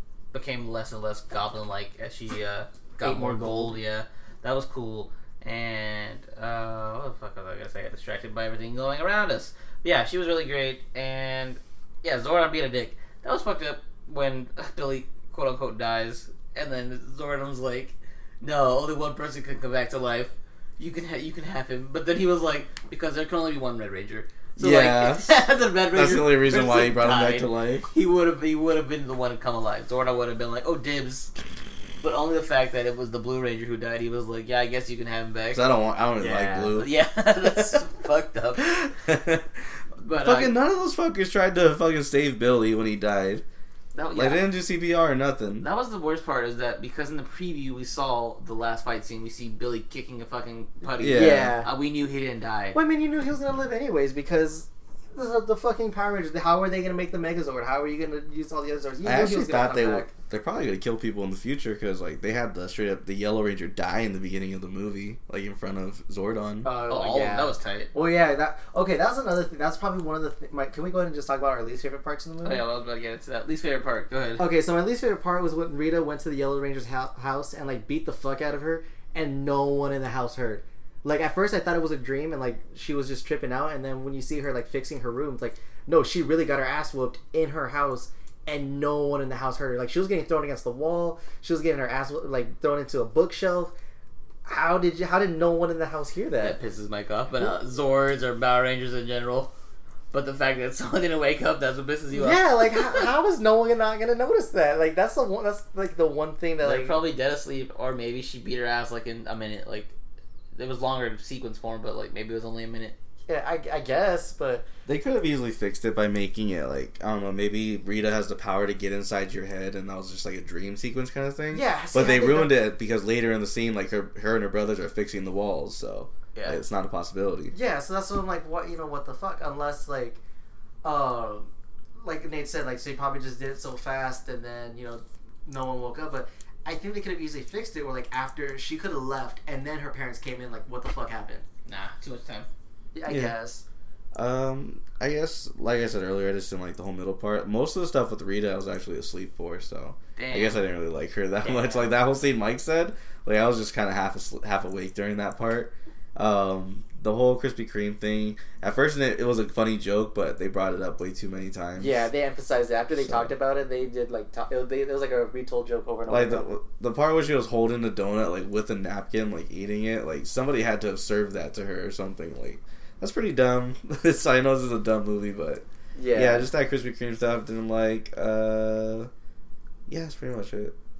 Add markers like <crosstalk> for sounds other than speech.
became less and less goblin like as she uh, got Ate more more gold. Yeah, that was cool. And uh, what the fuck was I gonna say? I got distracted by everything going around us. But yeah, she was really great. And yeah, Zordon being a dick. That was fucked up when <laughs> Billy quote unquote dies, and then Zordon's like, "No, only one person can come back to life. You can ha- you can have him." But then he was like, "Because there can only be one Red Ranger." So Yeah. like, <laughs> the Red Ranger. That's the only reason why he brought him back died. to life. He would have he would have been the one to come alive. Zorna would have been like, "Oh, dibs." But only the fact that it was the Blue Ranger who died, he was like, "Yeah, I guess you can have him back." 'Cause I don't want, I don't really yeah. like blue. <laughs> Yeah, <laughs> that's fucked up. <laughs> But uh, fucking none of those fuckers tried to fucking save Billy when he died. that, Like, yeah. they didn't do CPR or nothing. That was the worst part is that because in the preview we saw the last fight scene, we see Billy kicking a fucking putty. Yeah. Uh, we knew he didn't die. Well, I mean, you knew he was gonna live anyways because the, the fucking Power Rangers. How are they gonna make the Megazord? How are you gonna use all the other Zords? You I knew he actually was gonna thought come they back. were. They're probably gonna kill people in the future because like they had the straight up the Yellow Ranger die in the beginning of the movie, like in front of Zordon. Uh. Oh, all of them. That was tight. Well, yeah. That okay. That's another thing. That's probably one of the. Th- my, can we go ahead and just talk about our least favorite parts in the Oh, movie? yeah, well, I was about to get into that. Least favorite part. Go ahead. Okay, so my least favorite part was when Rita went to the Yellow Ranger's hou- house and like beat the fuck out of her, and no one in the house heard. Like at first, I thought it was a dream, and like she was just tripping out. And then when you see her like fixing her room, it's like no, she really got her ass whooped in her house, and no one in the house heard her. Like she was getting thrown against the wall, she was getting her ass whoop- like thrown into a bookshelf. How did you? How did no one in the house hear that? That pisses Mike off. But uh, Zords or Power Rangers in general. But the fact that <laughs> someone didn't wake up, that's what pisses you off. Yeah, like how, how is no one not gonna notice that? Like that's the one. That's like the one thing that They're like probably dead asleep, or maybe she beat her ass like in a minute. Like it was longer in sequence form, but like maybe it was only a minute. yeah, I, I guess, but They could have easily fixed it by making it like I don't know, maybe Rita has the power to get inside your head, and that was just like a dream sequence kind of thing. Yeah, see, but I they think ruined it because later in the scene, like her, her and her brothers are fixing the walls, so Yeah. like, it's not a possibility. Yeah, so that's what I'm like, what you know, what the fuck? Unless like, um, like Nate said, like so they probably just did it so fast, and then you know, no one woke up. But I think they could have easily fixed it. Where like after she could have left, and then her parents came in. Like, what the fuck happened? Nah, too much time. I Yeah. guess. Um, I guess like I said earlier, I just didn't like the whole middle part. Most of the stuff with Rita, I was actually asleep for, so Damn. I guess I didn't really like her that much. Like that whole scene Mike said, like I was just kind of half asl- half awake during that part. Um, the whole Krispy Kreme thing. At first, it, it was a funny joke, but they brought it up way too many times. they emphasized it after they So- talked about it. They did like it, was, they, it was like a retold joke over and Like the the part where she was holding the donut like with a napkin, like eating it, like somebody had to have served that to her or something. Like that's pretty dumb. <laughs> It's- I know this is a dumb movie, but yeah, just that Krispy Kreme stuff. Didn't like uh, Yeah, that's pretty much it.